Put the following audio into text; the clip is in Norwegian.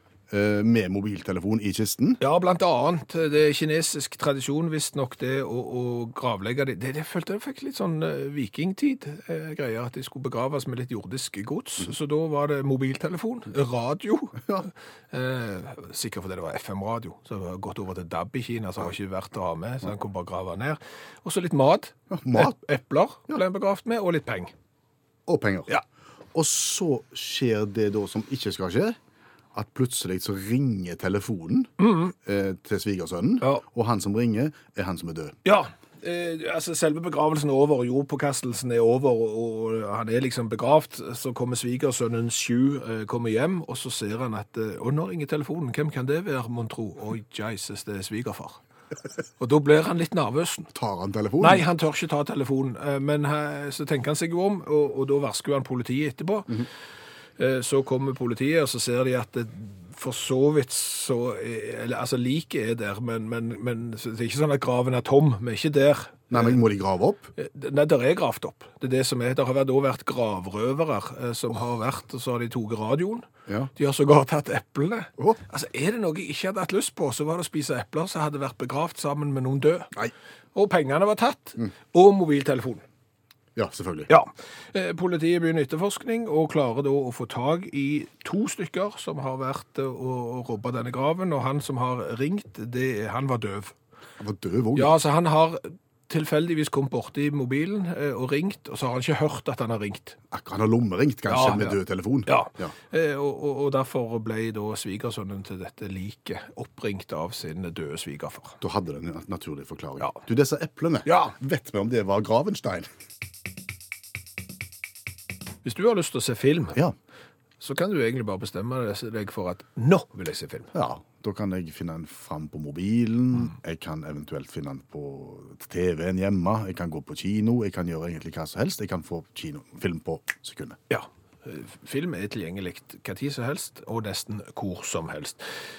eh, med mobiltelefon i kisten. Ja, blant annet. Det er kinesisk tradisjon, visstnok, det å, å gravlegge de. Det, det følte jeg fikk litt sånn eh, vikingtid, eh, greia at de skulle begraves med litt jordisk gods. Mm. Så da var det mobiltelefon, radio. Eh, sikkert fordi det var FM-radio, så det var gått over til DAB i Kina, så det var ikke verdt å ha med, så han kunne bare grave ned. Og så litt mat. Ja, mat. Ep- Epler ble han begravd med, og litt penger. Og penger. Ja. Og så skjer det da som ikke skal skje, at plutselig så ringer telefonen eh, til svigersønnen, Mm. Ja. og han som ringer, er han som er død. Ja. Eh, altså Selve begravelsen er over, og jordpåkastelsen er over, og, og han er liksom begravd. Så kommer svigersønnen Sju eh, kommer hjem, og så ser han at eh, Og nå ringer telefonen. Hvem kan det være, mon tro? Oi, Jesus, det er svigerfar. Og da blir han litt nervøs. Tar han telefonen? Nei, han tør ikke ta telefonen. eh, Men eh, så tenker han seg jo om, og, og da varsker jo han politiet etterpå. Eh, Så kommer politiet, og så ser de at det, for så vidt så er- eller, Altså, liket er der, men, men, men så det er ikke sånn at graven er tom. Vi er ikke der. Nei, men må de grave opp? Eh, Nei, der er gravd opp. Det er det som er. Der har vært- da vært gravrøvere eh, som har vært, og så har de tatt radioen. Ja. De har sågar tatt eplene. Åh. Altså, Er det noe jeg ikke hadde hatt lyst på, så var det å spise epler som hadde vært begravd sammen med noen døde. Nei. Og pengene var tatt. Og mobiltelefonen. Ja, selvfølgelig. Mm. Ja. Eh, Politiet begynner etterforskning og klarer da å få tak i to stykker som har vært eh, og og robba denne graven. Og han som har ringt, det, er- han var døv. Han var død òg. Ja, altså han har tilfeldigvis kommet borti mobilen eh, og ringt, og så har han ikke hørt at han har ringt. Akkurat han har lommeringt, kanskje, Ja, med ja. død telefon. Ja. Eh, og, og, og derfor ble da svigersønnen til dette liket oppringt av sin døde svigerfar. Da hadde den en naturlig forklaring. Ja. Du, disse eplene, Ja. vet vi om det var Gravenstein? Hvis du har lyst til å se film, Ja. så kan du egentlig bare bestemme deg for at nå vil jeg se film. ja. Da kan jeg finne den fram på mobilen, jeg kan eventuelt finne den på TV-en hjemme, jeg kan gå på kino, jeg kan gjøre egentlig hva som helst. Jeg kan få kinofilm på sekundet. Ja. eh, Film er tilgjengelig hva tid som helst, og nesten hvor som helst.